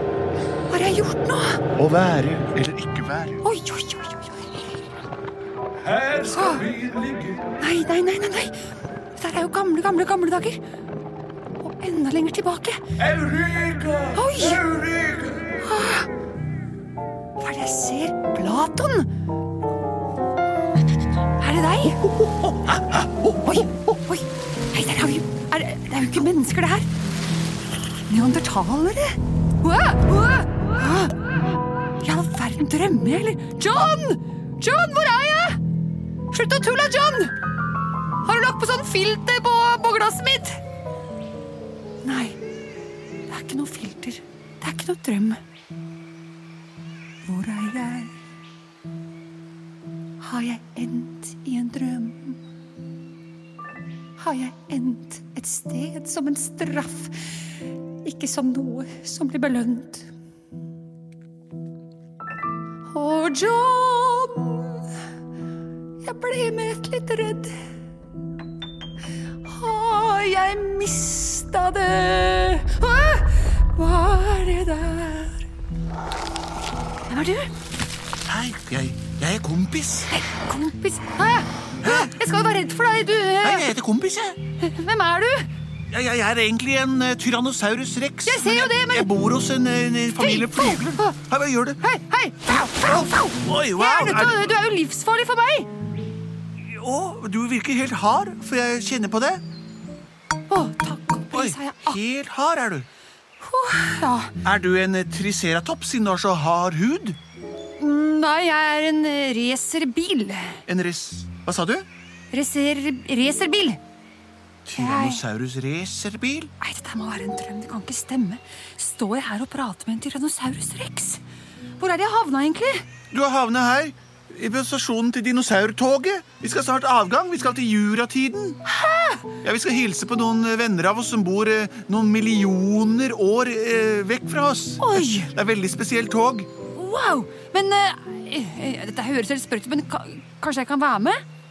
Hva har jeg gjort nå? Å være eller ikke være. Oi, oi, oi, oi, oi. Her skal vi ligge. Nei, nei, nei, nei, nei. Dette er jo gamle, gamle, gamle dager. Og enda lenger tilbake. Eureka! Oi! Eureka! Hva er det jeg ser? Platon! Er det deg? Oi, oi. Nei, det er jo, er, det- det er jo ikke mennesker, det her. Neandertalere. Hva? Hva? Hva? I all verden, drømmer jeg, eller? John! John, hvor er jeg? Slutt å tulle, John! Har du lagt på sånn filter på, på glasset mitt? Nei, det er ikke noe filter. Det er ikke noe drøm. Hvor er jeg? Har jeg endt i en drøm? Har jeg endt et sted som en straff? Ikke som noe som blir belønt. Å, John, jeg ble med et litt redd. Har jeg mista det? Hæ? Hva er det der? Hvem er du? Hei, jeg, jeg er kompis. Hei, kompis. Hæ? Hæ? Jeg skal jo være redd for deg, Hei, du. jeg heter Kompis, jeg. Hvem er du? Jeg, jeg er egentlig en eh, Tyrannosaurus rex. Jeg ser jo det, men- Jeg bor hos en, eh, en familie Fy, flygler. au. Hei, hva gjør du? Hei, hei! Fau, fau, fau! Oi, wow! Jeg er nødt til er å, du er jo livsfarlig for meg! du- Å, du virker helt hard, for jeg kjenner på det. Å, takk, Oi, kompis, sa jeg. Ah, helt hard er du. ja. Er du en eh, triceratops siden du har så hard hud? Nei, jeg er en eh, racerbil. En res... Hva sa du? Racer... Racerbil. Tyrannosaurus racerbil? Nei, dette må være en drøm. Det kan ikke stemme. Står jeg her og prater med en tyrannosaurus rex? Hvor er det jeg havna, egentlig? Du har havnet her. I på stasjonen til dinosaurtoget. Vi skal snart avgang. Vi skal til juratiden. Ja, vi skal hilse på noen eh, venner av oss som bor eh, noen millioner år eh, vekk fra oss. Oi! Det er veldig spesielt tog. Wow! Men eh, eh, Dette høres helt sprøtt ut, men ka kanskje jeg kan være med?